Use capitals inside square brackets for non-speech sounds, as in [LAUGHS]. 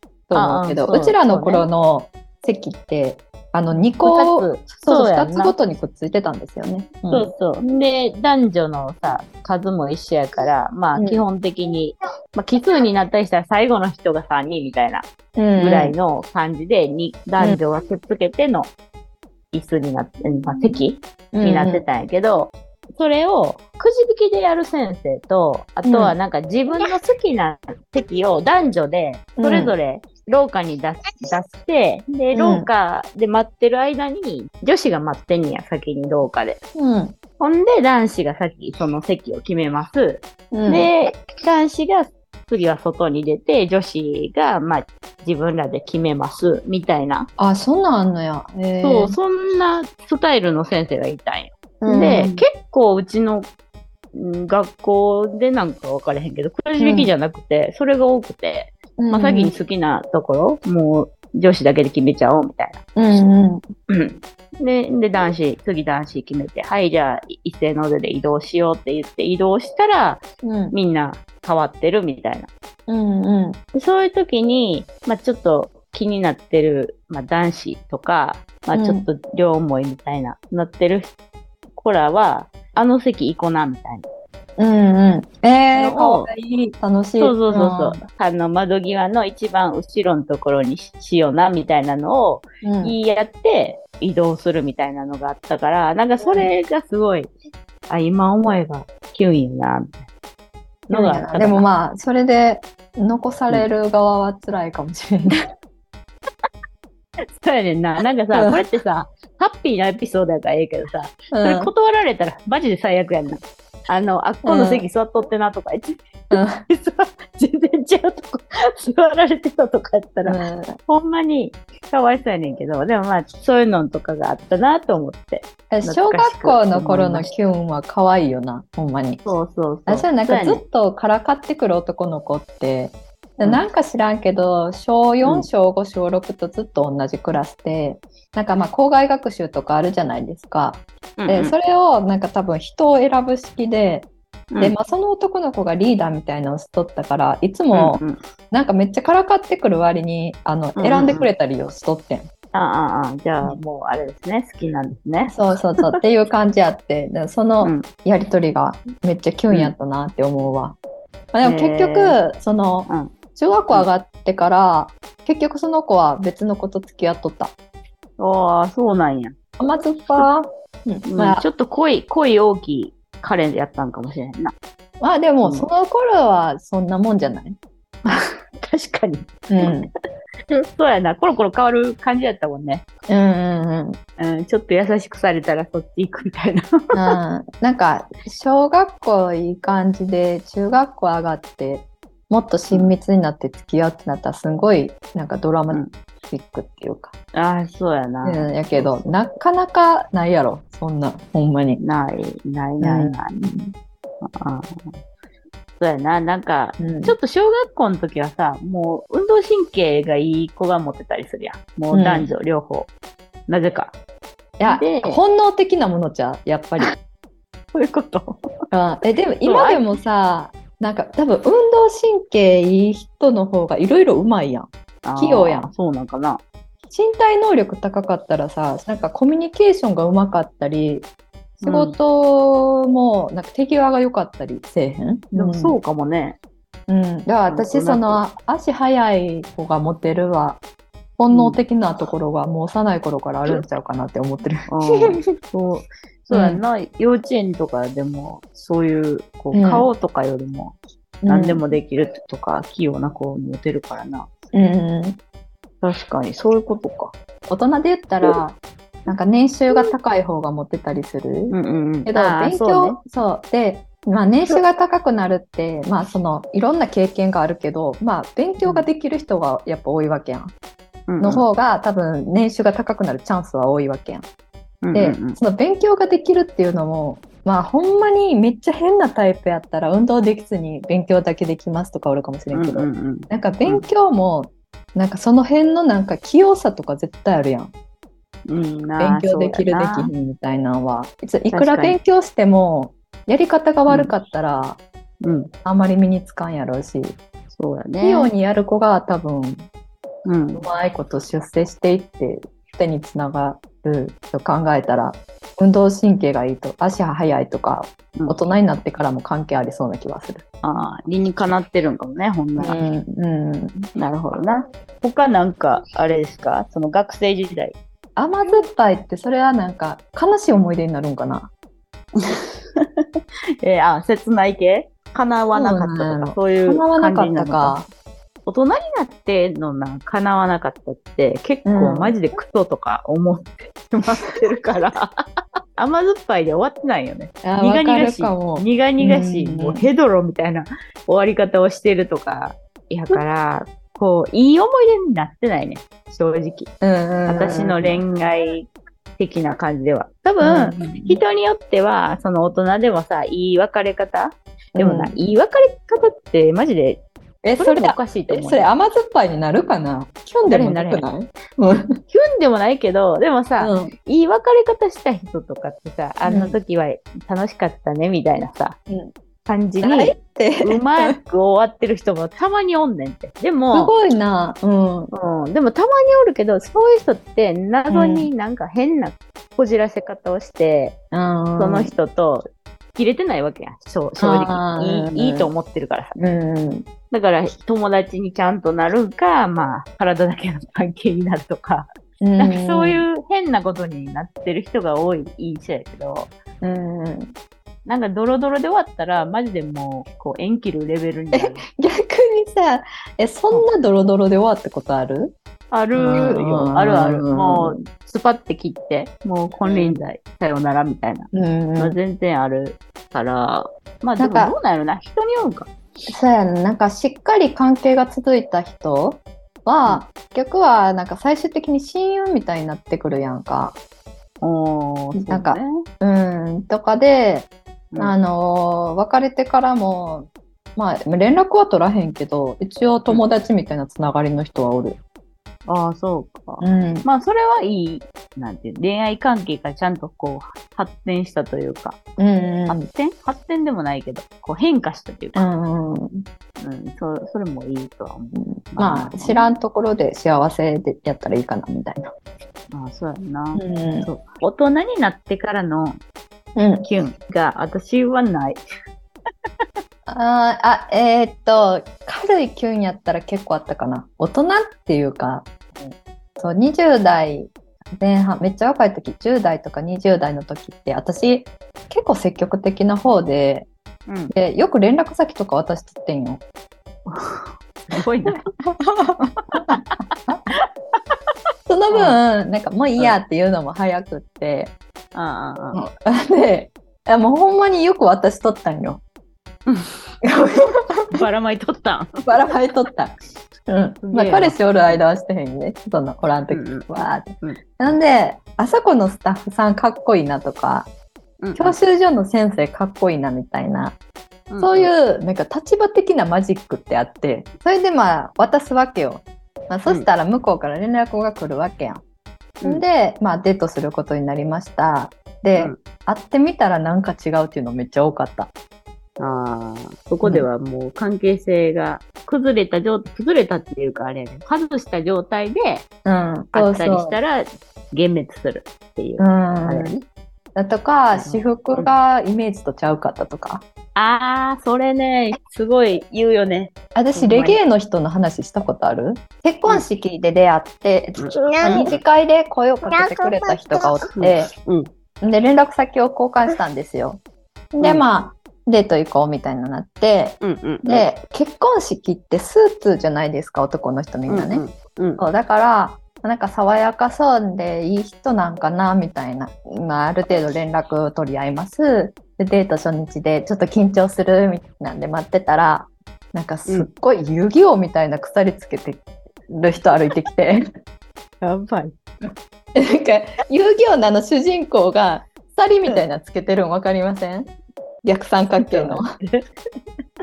と思うけど、ああそううちらの頃の席って、あの2個、二つそうそう、や2んつなごとにくっついてたんですよね。うんそうそう。んで、男女のさ、数も一緒やから、まうあん基本的に、まあ奇数になったりしたら最後の人が3人みたいなうんぐらいの感じで、に男女がくっつけての椅子になって、まあ席になってたんやけど、それをくじ引きでやる先生と、あとはなんか自分の好きな席を男女でそれぞれ廊下に出す出して、で、うん廊下で待ってる間に、女子が待ってんねや、先に廊下で。うん。ほんで、男子が先、その席を決めます。うん、で、男子が次は外に出て、女子が、まあ、自分らで決めます、みたいな。あ、そんなんあんのや。へーそう、そんなスタイルの先生がいたんよ。うんで、結構うちのうん学校でなんか分からへんけど、くじ引きじゃなくて、それが多くて、まあ、先に好きなところ、もう女子だけで決めちゃおうみたいな。うんううん。んで、で男子、次男子決めて、はい、じゃあ一斉の腕で移動しようって言って移動したら、うんみんな変わってるみたいな。うんうん。でそういう時に、まあ、ちょっと気になってる、まあ、男子とか、まあ、うんちょっと両思いみたいな、なってる子らは、あの席行こな、みたいな。うんうん。えー、あのかわいい。楽しい。そうそうそうそう。あの、窓際の一番後ろのところにししような、みたいなのをうん。うん言い合って移動するみたいなのがあったから、なんかそれがすごい、あ、今思えばキュンやな、みたいなのがあったかなでもまあ、それで残される側は辛いかもしれない。そうやねんな。なんかうさ、んこれってさ、ハッピーなエピソードやからええけどさ、 [LAUGHS] それうん断られたらマジで最悪やんな。あの、あっこの席座っとってなとか、一うん座全然違うとこ [LAUGHS] 座られてたとかやったら、うんほんまにかわいそうやねんけど、でもまあ、そういうのとかがあったなと思って。え懐かしく小学校の頃のキュンは可愛いよな、ほんまに。そうそうそう。私はなんかずそうやねっとからかってくる男の子って、うんなんか知らんけど、う小4、ん小5、小6とずっと同じクラスで、なんかまあ校外学習とかあるじゃないですか。うんうで、んそれをなんか多分人を選ぶ式で、うんで、まあその男の子がリーダーみたいなのをしとったから、いつもうんうんなんかめっちゃからかってくる割に、あの、うんうん選んでくれたりをしとってん。ああああ、じゃあもうあれですね、好きなんですね。そうそうそう、っていう感じあって、でその、うんやりとりがめっちゃキュンやったなって思うわ。まあ、でも結局、へその、うん中学校上がってから、結局その子は別の子と付き合っとった。ああ、そうなんや。甘酸っぱ、うんまあち、ょっと濃い、濃い大きいカレンやったんかもしれんな。 [LAUGHS] まあでうもんその頃はそんなもんじゃない、確かに。うん、うんそうやな、コロコロ変わる感じやったもんね。うんうんうん。うん、ちょっと優しくされたらそっち行くみたいな。 [LAUGHS] なんか、小学校いい感じで、中学校上がって、もっと親密になって付き合うってなったら、すごいなんかドラマチックっていうか、ああ、そうやな。うん、やけど、なかなかないやろ、そんな、ほんまに。ない、ない、ない、ない。ああそうやな、なんか、うんちょっと小学校の時はさ、もう運動神経がいい子が持ってたりするやん。もう男女両方。なぜか。いやで本能的なものじゃやっぱり、そういうこと。うん、えでも今でもさなんか多分運動神経いい人の方がいろいろうまいやん。あー [LAUGHS] 器用やんそうなんかな。身体能力高かったらさ、なんかコミュニケーションがうまかったり、仕事もなんか手際が良かったりせえへん、でもうそん。うかもね。うん。だから私、その足早い子がモテるは、本能的なところがもう幼い頃からあるんちゃうかなって思ってる。 [LAUGHS] うんそう。そうやんな、幼稚園とかでも、そういう、こうう、ん顔とかよりも、何でもできるとか、器用な子を持てるからな。うん。うん。確かに、そういうことか。大人で言ったら、なんか年収が高い方がモテたりする。うんうんうん。けど、あー勉強、そうねそう,、で、まあ、年収が高くなるって、まあ、その、いろんな経験があるけど、まあ、勉強ができる人がやっぱ多いわけやん。うんうんの方が、多分、年収が高くなるチャンスは多いわけやん。うんで、うんうんその勉強ができるっていうのも、まあ、ほんまにめっちゃ変なタイプやったら、運動できずに勉強だけできますとかおるかもしれんけど、うんうんうんなんか勉強も、なんかその辺のなんか器用さとか絶対あるやん。うんな勉強できるそうでやなきひんみたいなのはいついく確からに勉強してもやり方が悪かったら、うん。あんまり身につかんやろうし、そうやね。器用にやる子が多分ううん。まいこと出世していって手につながると考えたら運動神経がいいと足が速いとか、うん大人になってからも関係ありそうな気はする。ああ、理にかなってるんかもね、ほんなら。うんなるほどな。他なんか、あれですかその学生時代。甘酸っぱいってそれはなんか悲しい思い出になるんかなえー、あ、切ない系叶わなかったとか、そういう叶わな感かじにっなたるのか。か。大人になってのな、叶わなかったって、結う構んマジでクソとか思ってしまってるから、 [LAUGHS] 甘酸っぱいで終わってないよね。あ苦わか々るしい。かも。苦々しい、うんもうヘドロみたいな終わり方をしてるとか、やから、こう、いい思い出になってないね、正直。うんうんうん私の恋愛的な感じでは。多分、うんうん人によっては、その大人でもさ、いい別れ方でもな、うんいい別れ方ってマジで、え、そそれれもおだ。かしいとえ、思う。それ甘酸っぱいになるかなキュンでもなくないうんキュンでもないけど、でもさ、うんいい別れ方した人とかってさ、あの時は楽しかったね、みたいなさ、うん感じないにっ、て。すうまく終わってる人もたまにおんねん [LAUGHS] って。でも、ごいな。うん。うん、でもたまにおるけど、そういう人って謎になんか変なこじらせ方をして、そその。人と切れてないわけやん、そう正あ直ーいい。いいと思ってるからさ。うん。だから友達にちゃんとなるか、まあ体だけの関係になるとか、なんかそうう。いう変なことになってる人が多い印象やけど、うん。なんかドロドロで終わったら、マジでもう、こう、縁切るレベルになる。逆にさ、え、そんなドロドロで終わったことあるあるうんよ、あるある。うんもう、スパって切って、もう金輪際、さよならみたいな。うんまあ、全然あるから、まあでもなんかどうなんやろな、人によるんか。そうやねなんかしっかり関係が続いた人は、逆はなんか最終的に親友みたいになってくるやんか。おーそうねなんかうん。とかで、あのー別れてからも、まあ、連絡は取らへんけど、一応友達みたいなつながりの人はおる。ああ、そうか。ん。まあ、それはいい、なんていう、恋愛関係がちゃんとこう、発展したというか、うんうん発展発展でもないけど、こう、変化したといううか、んうん。うん、そそれもいいとは思う。まあ、知らんところで幸せでやったらいいかな、みたいな。まあ、そうやな。んそう大人になってからのうん。キュンが私はない。あーあ、えーっと、軽いキュンやったら結構あったかな。大人っていうか、そう、20代前半、めっちゃ若い時、10代とか20代の時って、私、結構積極的な方で、うん、でよく連絡先とか渡しとってんよ。すごい [LAUGHS] な。その分、なんかもういいやっていうのも早くって、ああああ、で、あもうほんまによく渡しとったんようん。ばらまいとったん。ばらまいとった。うん。ますあ、げえな彼氏おる間はしてへんね。そのおらん時、うんうんわーって。うんなんで、あそこのスタッフさんかっこいいなとか、教習所の先生かっこいいなみたいな、うんそうい、うなんか立場的なマジックってあって、それでまあ渡すわけよ。まあ、そしたら向こうから連絡が来るわけやん。うんで、まあデートすることになりました。で、うん会ってみたらなんか違うっていうのめっちゃ多かった。ああ、そこではもう関係性が崩れた状、崩れたっていうかあれやね、外した状態でうん、あそうったりしそう。たら、幻滅するっていうう。あれやん。ねだとか、私服がイメージとちゃうかったとか。ああ、それね、すごい言うよね。私、ほんまレにゲエの人の話したことある結婚式で出会って、うんあ二次会で声をかけてくれた人がおって、うん。で、連絡先を交換したんですよ。で、うんまあ、デート行こうみたいになって、うんうん。で、結婚式ってスーツじゃないですか、男の人みうんんなね。うんうん。そうだからなんか爽やかそうでいい人なんかなみたいな、まあ、ある程度連絡取り合いますでデート初日でちょっと緊張するみたいなんで待ってたらなんかすっごい遊戯王みたいな鎖つけてる人歩いてきて、やばい。 [LAUGHS] なんか遊戯王のあの主人公が鎖みたいなのつけてるん分かりません逆三角形の。 [LAUGHS]